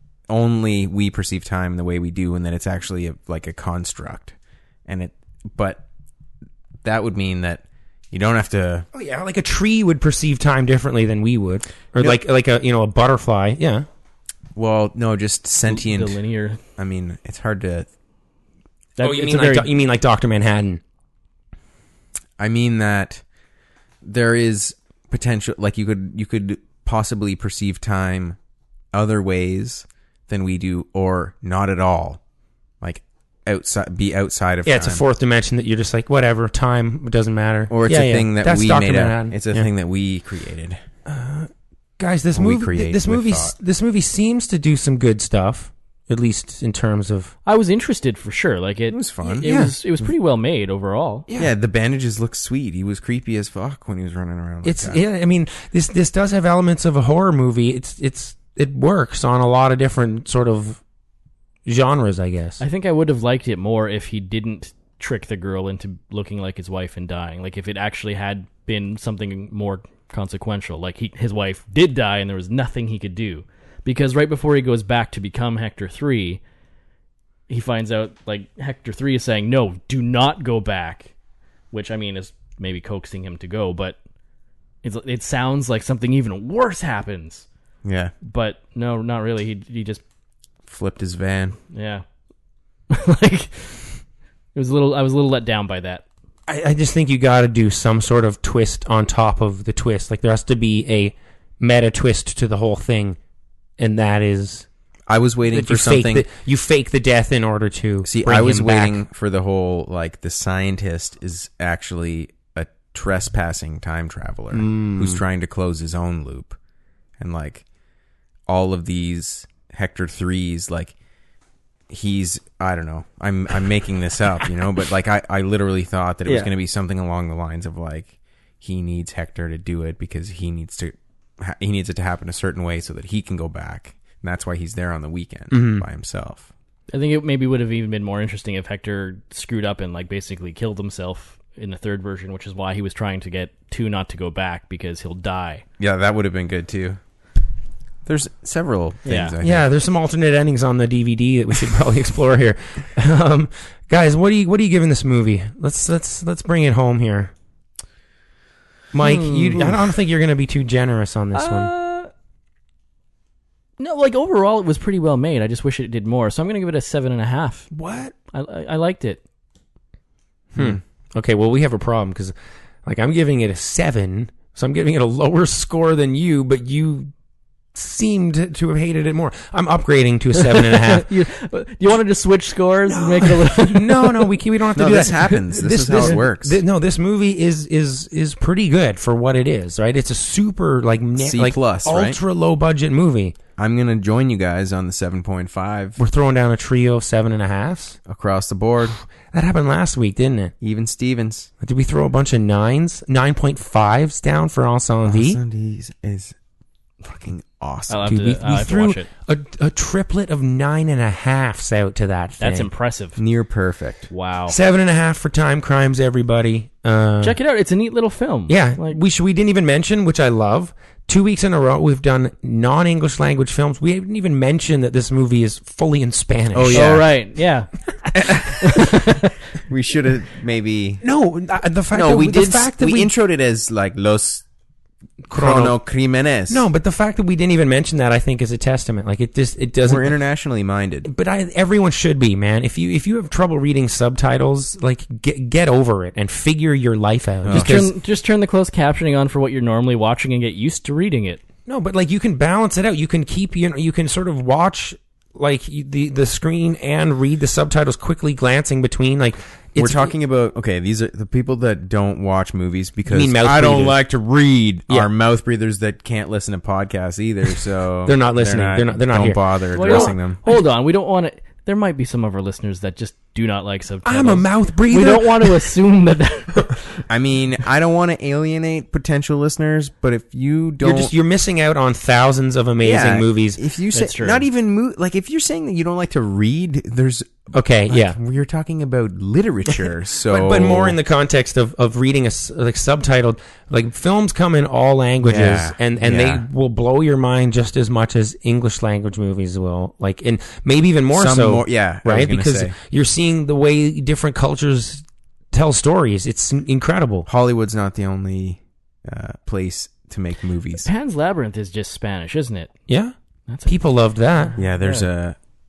only we perceive time the way we do and that it's actually a, like a construct and it but that would mean that you don't have to Oh yeah, like a tree would perceive time differently than we would, or No. like like a you know a butterfly. Yeah. well no just sentient the linear I mean it's hard to oh, you mean like Do- you mean like Doctor Manhattan? I mean that there is potential like you could you could possibly perceive time other ways than we do or not at all. Like outside be outside of Yeah, it's time. a fourth dimension that you're just like whatever time it doesn't matter. or it's Yeah, a yeah, thing that that's we Dr. made up. Manhattan. It's a Yeah. thing that we created. Guys, this Or we movie, create th- this with movie, thought. this movie seems to do some good stuff, at least in terms of. I was interested for sure. Like it, was fun. It Yeah. was it was pretty well made overall. Yeah. the bandages look sweet. He was creepy as fuck when he was running around. like It's that. yeah, I mean this this does have elements of a horror movie. It's it's it works on a lot of different sort of genres, I guess. I think I would have liked it more if he didn't trick the girl into looking like his wife and dying. Like if it actually had been something more consequential. Like he his wife did die and there was nothing he could do. Because right before he goes back to become Hector 3, he finds out like Hector 3 is saying, "No, do not go back." Which I mean is maybe coaxing him to go, but it's, it sounds like something even worse happens. Yeah. But no, not really. He he just flipped his van. Yeah. like it was a little I was a little let down by that. I, I just think you got to do some sort of twist on top of the twist. Like there has to be a meta twist to the whole thing, and that is. I was waiting that for you fake something- the- you fake the death in order to See, bring I was him back. waiting for the whole like the scientist is actually a trespassing time traveler Mm. who's trying to close his own loop, and like all of these Hector threes, like he's I don't know. I'm I'm making this up, you know, but like I I literally thought that it was Yeah. going to be something along the lines of like he needs Hector to do it because he needs to ha- he needs it to happen a certain way so that he can go back. And that's why he's there on the weekend Mhm. by himself. I think it maybe would have even been more interesting if Hector screwed up and like basically killed himself in the third version, which is why he was trying to get two not to go back because he'll die. Yeah, that would have been good too. There's several Yeah. things. I Yeah, there's some alternate endings on the DVD that we should probably explore here. Um, guys, what do you what are you giving this movie? Let's let's let's bring it home here. Mike, you, Hmm. I don't think you're going to be too generous on this Uh, one. Uh, No, like overall, it was pretty well made. I just wish it did more. So I'm going to give it a seven and a half. What? I I, I liked it. Hmm. Okay, well we have a problem because, like, I'm giving it a seven, so I'm giving it a lower score than you, but you seemed to have hated it more. I'm upgrading to a seven and a half. you uh, you want to just switch scores and make it a little? no, no, we can, we don't have to No, do this that. happens. This is how it works. thi- no, this movie is is is pretty good for what it is, right? It's a super like na- C like plus, right? ultra low budget movie. I'm gonna join you guys on the 7.5 We're throwing down a trio of seven and a halfs. across the board. That happened last week, didn't it? Even Stevens. Did we throw a bunch of nines, nine point fives down for Ensemble V? Sundays is fucking awesome. I'll have Dude, to, we, I'll we have to threw watch it. a, a triplet of nine and a halfs out to that thing. That's impressive. Near perfect. Wow. Seven and a half for time crimes, everybody. Uh, Check it out. It's a neat little film. Yeah, Like we should, we didn't even mention, which I love. Two weeks in a row, we've done non-English language films. We didn't even mention that this movie is fully in Spanish. Oh, yeah. Oh right. Yeah. We should have maybe. No, uh, the fact No, that we the did. s- fact that we, we, introed it as like Los Chrono- Cronocrimenes. no, but the fact that we didn't even mention that, I think, is a testament. Like it just it doesn't. we're internationally minded. but I, everyone should be, man. If you if you have trouble reading subtitles, like get get over it and figure your life out. Oh. Just Because- turn just turn the closed captioning on for what you're normally watching and get used to reading it. No, but like you can balance it out. You can keep you know you can sort of watch like you- the the screen and read the subtitles quickly, glancing between. Like We're talking about okay. These are the people that don't watch movies because mean mouth I don't breathers. like to read. Yeah. Are mouth breathers that can't listen to podcasts either. So They're not listening. They're not- they're not don't here. bother Well, addressing don't- them. Hold on, we don't want to. There might be some of our listeners that just do not like subtitles. I'm a mouth breather. We don't want to assume that. that I mean, I don't want to alienate potential listeners, but if you don't, You're just you're missing out on thousands of amazing Yeah, movies. If you say That's true. not even mo- like if you're saying that you don't like to read, there's Okay, like, Oh, yeah. we're talking about literature. So, But, but more in the context of, of reading a s- like subtitled like films come in all languages Yeah, and, and yeah. they will blow your mind just as much as English language movies will like and maybe even more Some so more- yeah, I was right gonna because say. you're seeing the way different cultures tell stories it's n- incredible Hollywood's not the only uh, place to make movies. Pan's Labyrinth is just Spanish, isn't it? yeah That's a, people loved that Yeah, there's a